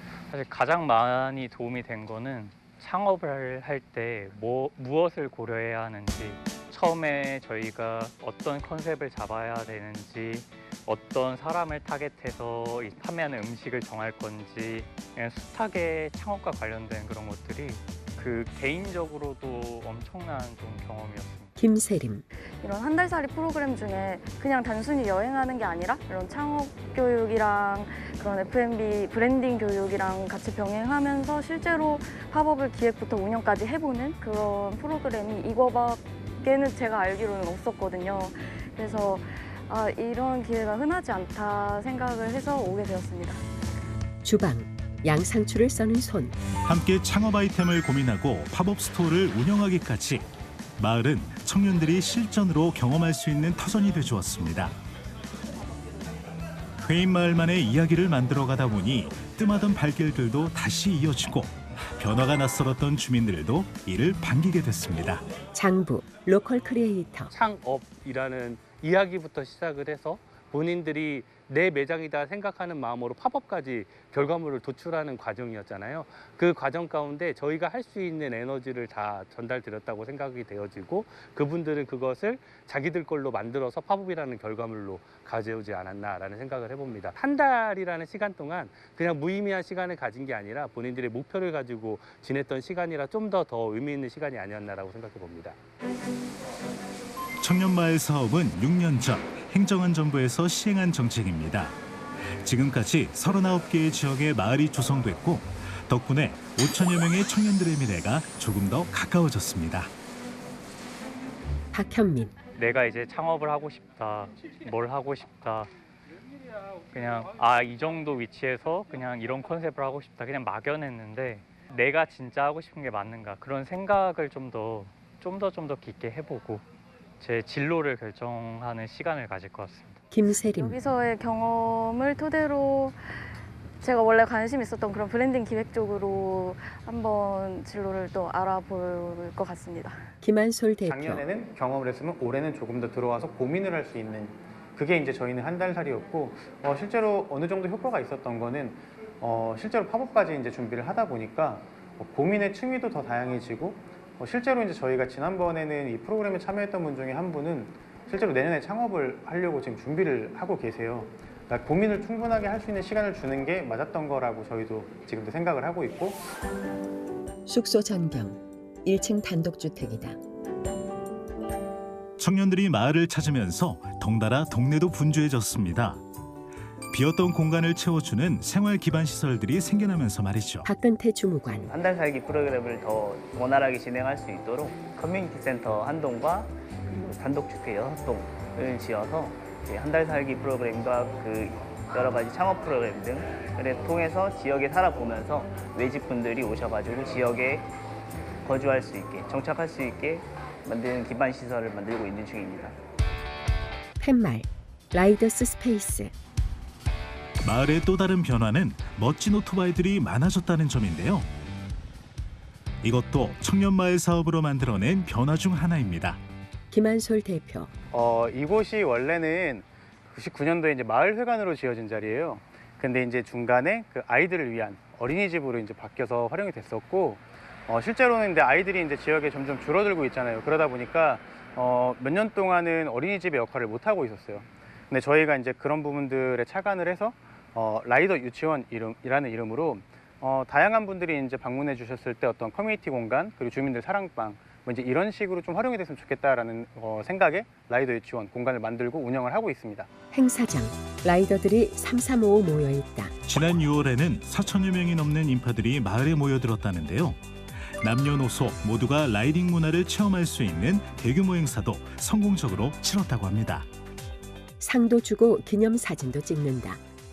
사실 가장 많이 도움이 된 거는 창업을 할 때 뭐, 무엇을 고려해야 하는지 처음에 저희가 어떤 컨셉을 잡아야 되는지 어떤 사람을 타겟해서 이 판매하는 음식을 정할 건지 그냥 숱하게 창업과 관련된 그런 것들이 그 개인적으로도 엄청난 좀 경험이었습니다. 김세림, 이런 한 달살이 프로그램 중에 그냥 단순히 여행하는 게 아니라 이런 창업 교육이랑 그런 F&B 브랜딩 교육이랑 같이 병행하면서 실제로 팝업을 기획부터 운영까지 해보는 그런 프로그램이 이거 밖에는 제가 알기로는 없었거든요. 그래서 아, 이런 기회가 흔하지 않다 생각을 해서 오게 되었습니다. 주방, 양상추를 써는 손, 함께 창업 아이템을 고민하고 팝업 스토어를 운영하기까지 마을은 청년들이 실전으로 경험할 수 있는 터전이 되주었습니다. 회인 마을만의 이야기를 만들어가다 보니 뜸하던 발길들도 다시 이어지고 변화가 낯설었던 주민들도 이를 반기게 됐습니다. 장부, 로컬 크리에이터, 창업이라는 이야기부터 시작을 해서 본인들이 내 매장이다 생각하는 마음으로 팝업까지 결과물을 도출하는 과정이었잖아요. 그 과정 가운데 저희가 할 수 있는 에너지를 다 전달 드렸다고 생각이 되어지고 그분들은 그것을 자기들 걸로 만들어서 팝업이라는 결과물로 가져오지 않았나라는 생각을 해봅니다. 한 달이라는 시간 동안 그냥 무의미한 시간을 가진 게 아니라 본인들의 목표를 가지고 지냈던 시간이라 좀 더더 의미 있는 시간이 아니었나라고 생각해 봅니다. 청년마을 사업은 6년 전 행정안전부에서 시행한 정책입니다. 지금까지 39개의 지역의 마을이 조성됐고 덕분에 5천여 명의 청년들의 미래가 조금 더 가까워졌습니다. 박현민, 내가 이제 창업을 하고 싶다, 뭘 하고 싶다. 그냥 아 이 정도 위치에서 그냥 이런 컨셉을 하고 싶다. 그냥 막연했는데 내가 진짜 하고 싶은 게 맞는가 그런 생각을 좀 더 좀 더 좀 더 깊게 해보고 제 진로를 결정하는 시간을 가질 것 같습니다. 김세림, 여기서의 경험을 토대로 제가 원래 관심 있었던 그런 브랜딩 기획 쪽으로 한번 진로를 또 알아볼 것 같습니다. 김한솔 대표, 작년에는 경험을 했으면 올해는 조금 더 들어와서 고민을 할 수 있는 그게 이제 저희는 한 달 살이었고 어, 실제로 어느 정도 효과가 있었던 거는 어, 실제로 팝업까지 이제 준비를 하다 보니까 어, 고민의 층위도 더 다양해지고 어, 실제로 이제 저희가 지난번에는 이 프로그램에 참여했던 분 중에 한 분은 실제로 내년에 창업을 하려고 지금 준비를 하고 계세요. 그러니까 고민을 충분하게 할 수 있는 시간을 주는 게 맞았던 거라고 저희도 지금도 생각을 하고 있고 숙소 전경, 1층 단독주택이다. 청년들이 마을을 찾으면서 덩달아 동네도 분주해졌습니다. 비었던 공간을 채워주는 생활 기반 시설들이 생겨나면서 말이죠. 박근태 주무관, 한 달 살기 프로그램을 더 원활하게 진행할 수 있도록 커뮤니티 센터 한 동과 단독주택 여섯 동을 지어서 한 달 살기 프로그램과 그 여러 가지 창업 프로그램 등을 통해서 지역에 살아보면서 외집분들이 오셔가지고 지역에 거주할 수 있게 정착할 수 있게 만드는 기반 시설을 만들고 있는 중입니다. 팻말, 라이더스 스페이스, 마을의 또 다른 변화는 멋진 오토바이들이 많아졌다는 점인데요. 이것도 청년마을 사업으로 만들어낸 변화 중 하나입니다. 김한솔 대표, 어, 이곳이 원래는 99년도에 이제 마을회관으로 지어진 자리예요. 근데 이제 중간에 그 아이들을 위한 어린이집으로 이제 바뀌어서 활용이 됐었고, 어, 실제로는 이제 아이들이 이제 지역에 점점 줄어들고 있잖아요. 그러다 보니까 어, 몇 년 동안은 어린이집의 역할을 못 하고 있었어요. 근데 저희가 이제 그런 부분들에 착안을 해서 어, 라이더 유치원 이름이라는 이름으로 어, 다양한 분들이 이제 방문해 주셨을 때 어떤 커뮤니티 공간 그리고 주민들 사랑방 뭐 이제 이런 식으로 좀 활용이 됐으면 좋겠다라는 어, 생각에 라이더 유치원 공간을 만들고 운영을 하고 있습니다. 행사장, 라이더들이 3355 모여 있다. 지난 6월에는 4천여 명이 넘는 인파들이 마을에 모여들었다는데요. 남녀노소 모두가 라이딩 문화를 체험할 수 있는 대규모 행사도 성공적으로 치렀다고 합니다. 상도 주고 기념 사진도 찍는다.